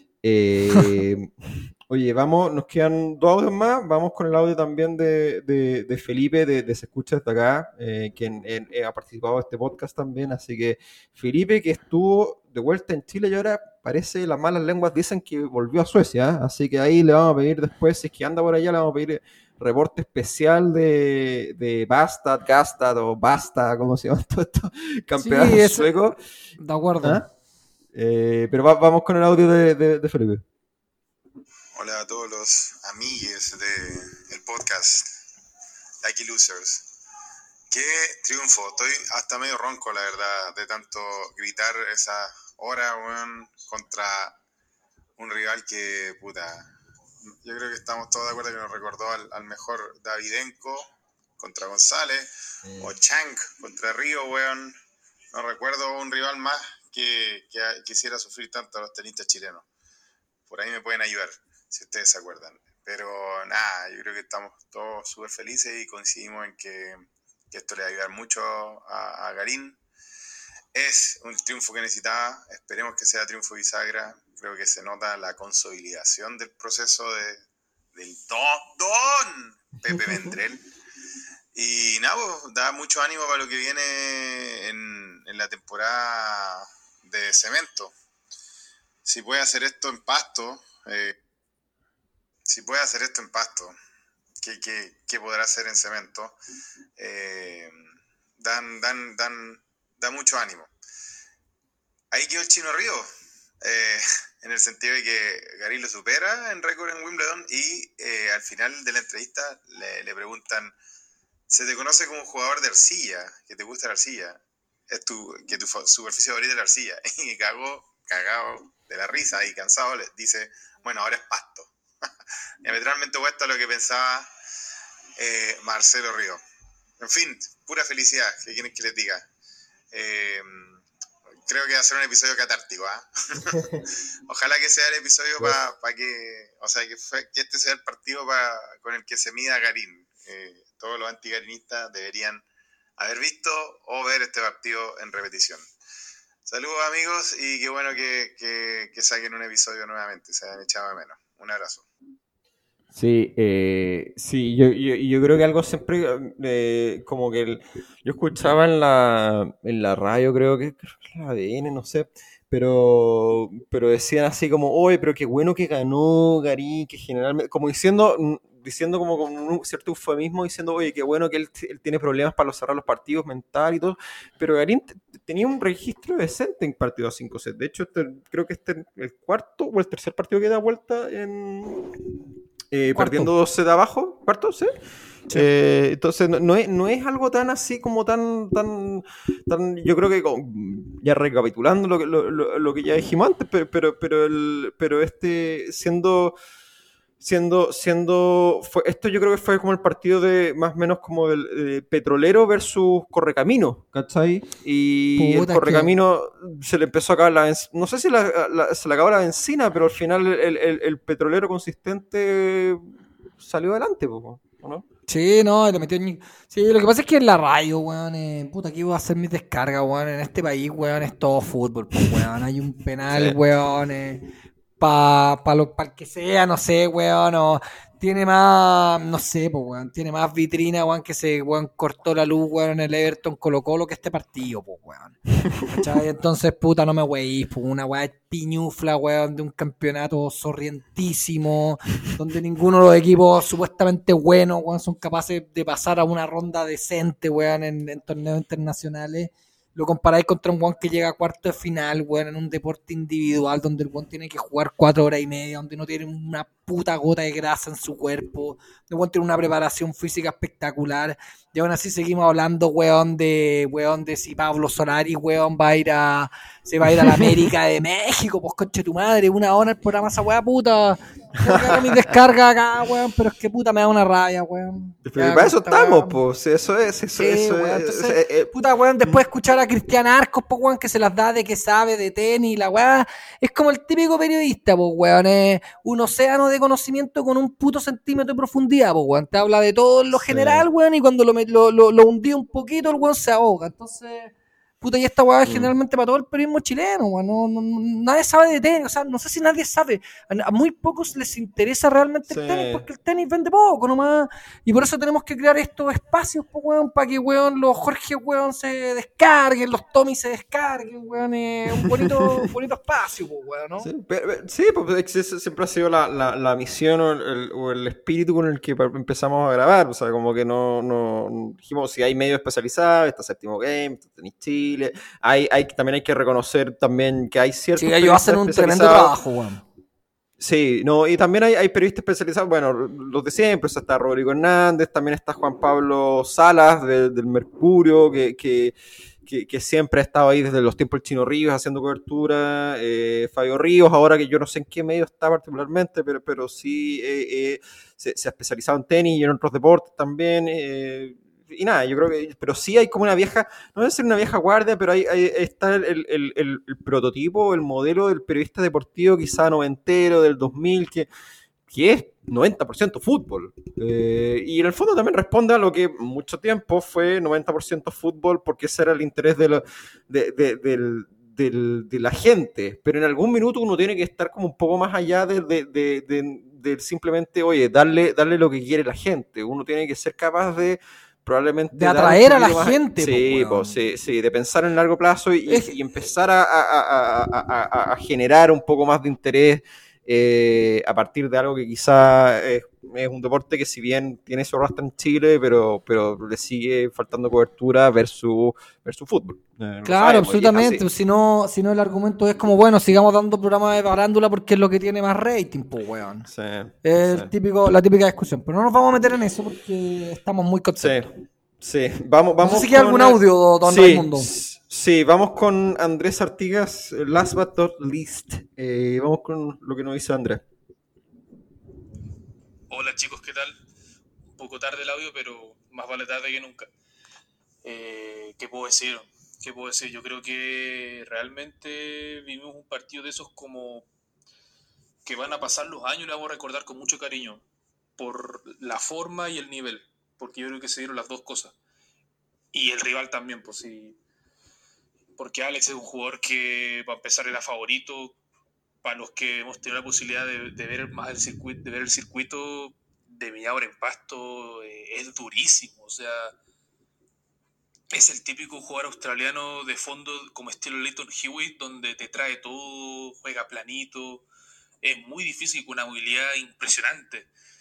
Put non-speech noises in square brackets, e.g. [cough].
Eh, [laughs] oye, vamos, nos quedan dos audios más. Vamos con el audio también de, de- de Felipe de, de Se Escucha desde acá, eh, quien en- eh, ha participado de este podcast también. Así que Felipe, que estuvo de vuelta en Chile y ahora parece las malas lenguas dicen que volvió a Suecia. Así que ahí le vamos a pedir después, si es que anda por allá, le vamos a pedir reporte especial de, de Bastad, Gastad o Basta, ¿cómo se llaman todos estos [laughs] campeonatos eso- suecos? De acuerdo. ¿Ah? Eh, pero va- vamos con el audio de, de- de Felipe. Hola a todos los amigues del podcast Lucky Losers. Qué triunfo. Estoy hasta medio ronco, la verdad, de tanto gritar esa hora, weón, contra un rival que, puta, yo creo que estamos todos de acuerdo que nos recordó al, al mejor Davidenko contra González, o Chang contra Río, weón. No recuerdo un rival más que, que quisiera sufrir tanto a los tenistas chilenos. Por ahí me pueden ayudar si ustedes se acuerdan. Pero nada, yo creo que estamos todos súper felices y coincidimos en que, que esto le va a ayudar mucho a, a Garín. Es un triunfo que necesitaba, esperemos que sea triunfo bisagra. Creo que se nota la consolidación del proceso de, del don, don Pepe [laughs] Vendrell. Y nada, pues, da mucho ánimo para lo que viene en, en la temporada de cemento. Si puede hacer esto en pasto, eh, si puede hacer esto en pasto, ¿qué, qué- qué podrá hacer en cemento? Eh, dan, dan, dan, da mucho ánimo. Ahí quedó el Chino Río, eh, [laughs] en el sentido de que Gary lo supera en récord en Wimbledon y eh, al final de la entrevista le, le preguntan, ¿se te conoce como un jugador de arcilla? ¿Que te gusta la arcilla? Es tu, que tu superficie favorita es la arcilla. [laughs] Y cagó, cagado de la risa y cansado, le dice, bueno, ahora es pasto. Diametralmente opuesto a lo que pensaba eh, Marcelo Río. En fin, pura felicidad, ¿qué quieren que les diga? Eh, creo que va a ser un episodio catártico, ¿ah? [laughs] Ojalá que sea el episodio para que, o sea, que, fue- que este sea el partido pa- con el que se mida Garín. Eh, todos los antigarinistas deberían haber visto o ver este partido en repetición. Saludos amigos y qué bueno que, que- que saquen un episodio nuevamente, se han echado de menos. Un abrazo. Sí, eh, sí, yo, yo, yo creo que algo siempre, eh, como que yo escuchaba en la, en la radio, creo que, creo que la ADN, no sé, pero, pero decían así como, oye, pero qué bueno que ganó Garín, que generalmente, como diciendo, mm, diciendo como con un cierto eufemismo, diciendo, oye, qué bueno que él, tiene problemas para cerrar los partidos mental y todo, pero Garín tenía un registro decente en partidos a 5 sets. De hecho, este- creo que este es el cuarto o el tercer partido que da vuelta en, eh, perdiendo 2 sets abajo, cuarto, ¿sí? Eh, entonces no, no es, no es algo tan así como tan, tan, tan yo creo que ya recapitulando lo que, lo, lo- lo que ya dijimos antes, pero, pero, pero, el, pero este siendo, siendo, siendo, fue, esto yo creo que fue como el partido de más o menos como del eh, petrolero versus correcamino, ¿cachai? Y Puta, el que- correcamino se le empezó a acabar la, no sé si la- la- se le acabó la benzina, pero al final el, el- el petrolero consistente salió adelante, ¿o ¿no? Sí, no, le metió ñi- Sí, lo que pasa es que en la radio, weón, eh, puta, aquí voy a hacer mis descargas, weón. En este país, weón, es todo fútbol, pues, weón. Hay un penal, Sí. weón, eh, pa, pa lo, pa el que sea, no sé, weón, o tiene más, no sé, pues, weón, tiene más vitrina, weón, que se, weón, cortó la luz, weón, en el Everton Colo Colo que este partido, pues, weón. ¿Cachai? [laughs] Entonces, puta, no me weís, pues, una weá piñufla, weón, de un campeonato sorrientísimo, donde ninguno de los equipos supuestamente buenos, weón, son capaces de pasar a una ronda decente, weón, en, en torneos internacionales. Lo comparáis contra un weón que llega a cuarto de final, weón, en un deporte individual donde el weón tiene que jugar cuatro horas y media, donde no tiene una puta gota de grasa en su cuerpo. El weón tiene una preparación física espectacular. Y aún así seguimos hablando, weón, de weón de si Pablo Solari, weón, va a ir a. se va a ir a la [laughs] América de México, pues coche tu madre, una hora el programa esa weá puta. Hacer mi descarga acá, weón, pero es que puta me da una raya, weón. Pero Ya, para eso estamos, pues. Eso es, eso, Sí, eso weón, es. entonces, eh, eh, puta, weón, después escuchar a Cristian Arcos, pues, weón, que se las da de que sabe de tenis, la weá, es como el típico periodista, pues, weón, es un océano de conocimiento con un puto centímetro de profundidad, pues, weón, te habla de todo en lo Sí. general, weón, y cuando lo, lo, lo, lo hundí un poquito, el weón se ahoga, entonces... Puta, y esta weá es Mm. generalmente para todo el periodismo chileno, weón. No, no- nadie sabe de tenis, o sea, no sé si nadie sabe. A, muy pocos les interesa realmente el tenis porque el tenis vende poco nomás. Y por eso tenemos que crear estos espacios, pues, weón, para que, weón, los Jorge, weón, se descarguen, los Tommy se descarguen, weón. Es un bonito, [laughs] un bonito espacio, pues, weón, ¿no? Sí, pero- sí, pues siempre ha sido la, la- la misión o el, o el espíritu con el que empezamos a grabar. O sea, como que no, no dijimos si hay medios especializados, está Séptimo Game, está Tenis Chile. Hay, hay, también hay que reconocer también que hay ciertos. Sí, ellos hacen un tremendo trabajo, weón. Sí, no, y también hay, hay periodistas especializados, bueno, los de siempre, o sea, está Rodrigo Hernández, también está Juan Pablo Salas de- del Mercurio, que, que, que- que siempre ha estado ahí desde los tiempos del Chino Ríos haciendo cobertura, eh, Fabio Ríos, ahora que yo no sé en qué medio está particularmente, pero, pero sí eh, eh, se, se ha especializado en tenis y en otros deportes también. Y nada, yo creo que, pero sí hay como una vieja, no debe ser una vieja guardia, pero ahí, está el, el- el- prototipo, el modelo del periodista deportivo quizá noventero, del 2000, que, que es 90% fútbol. Eh, y en el fondo también responde a lo que mucho tiempo fue 90% fútbol, porque ese era el interés de, la- de, de- del- del- de la gente. Pero en algún minuto uno tiene que estar como un poco más allá de- de- de- de simplemente, oye, darle, darle lo que quiere la gente. Uno tiene que ser capaz de probablemente De atraer a la más- gente, sí, weón. po, sí, sí, de pensar en largo plazo y, Es- y empezar a, a- a- a- a- a generar un poco más de interés eh, a partir de algo que quizá es, es un deporte que si bien tiene su arrastre en Chile, pero, pero le sigue faltando cobertura versus, versus fútbol. Eh, Claro, absolutamente. Si no, si no, el argumento es como, bueno, sigamos dando programas de farándula porque es lo que tiene más rating, pues, weón. Sí, Es sí. típico, la típica discusión. Pero no nos vamos a meter en eso porque estamos muy contentos. Sí, sí. Vamos, vamos no sé si queda con, algún audio, don sí, Raimundo. s- Sí, vamos con Andrés Artigas, eh, last but not least. Eh, vamos con lo que nos dice Andrés. Hola chicos, ¿qué tal? Un poco tarde el audio, pero más vale tarde que nunca. Eh, ¿Qué puedo decir? ¿Qué puedo decir? Yo creo que realmente vivimos un partido de esos como que van a pasar los años y lo vamos a recordar con mucho cariño por la forma y el nivel, porque yo creo que se dieron las dos cosas. Y el rival también, pues sí. Porque Alex es un jugador que, para empezar, era favorito, para los que hemos tenido la posibilidad de, ver más el circuito, de ver el circuito de en Pasto, eh, es durísimo. O sea, es el típico jugador australiano de fondo como estilo Leighton Hewitt, donde te trae todo, juega planito. Es muy difícil con una movilidad impresionante.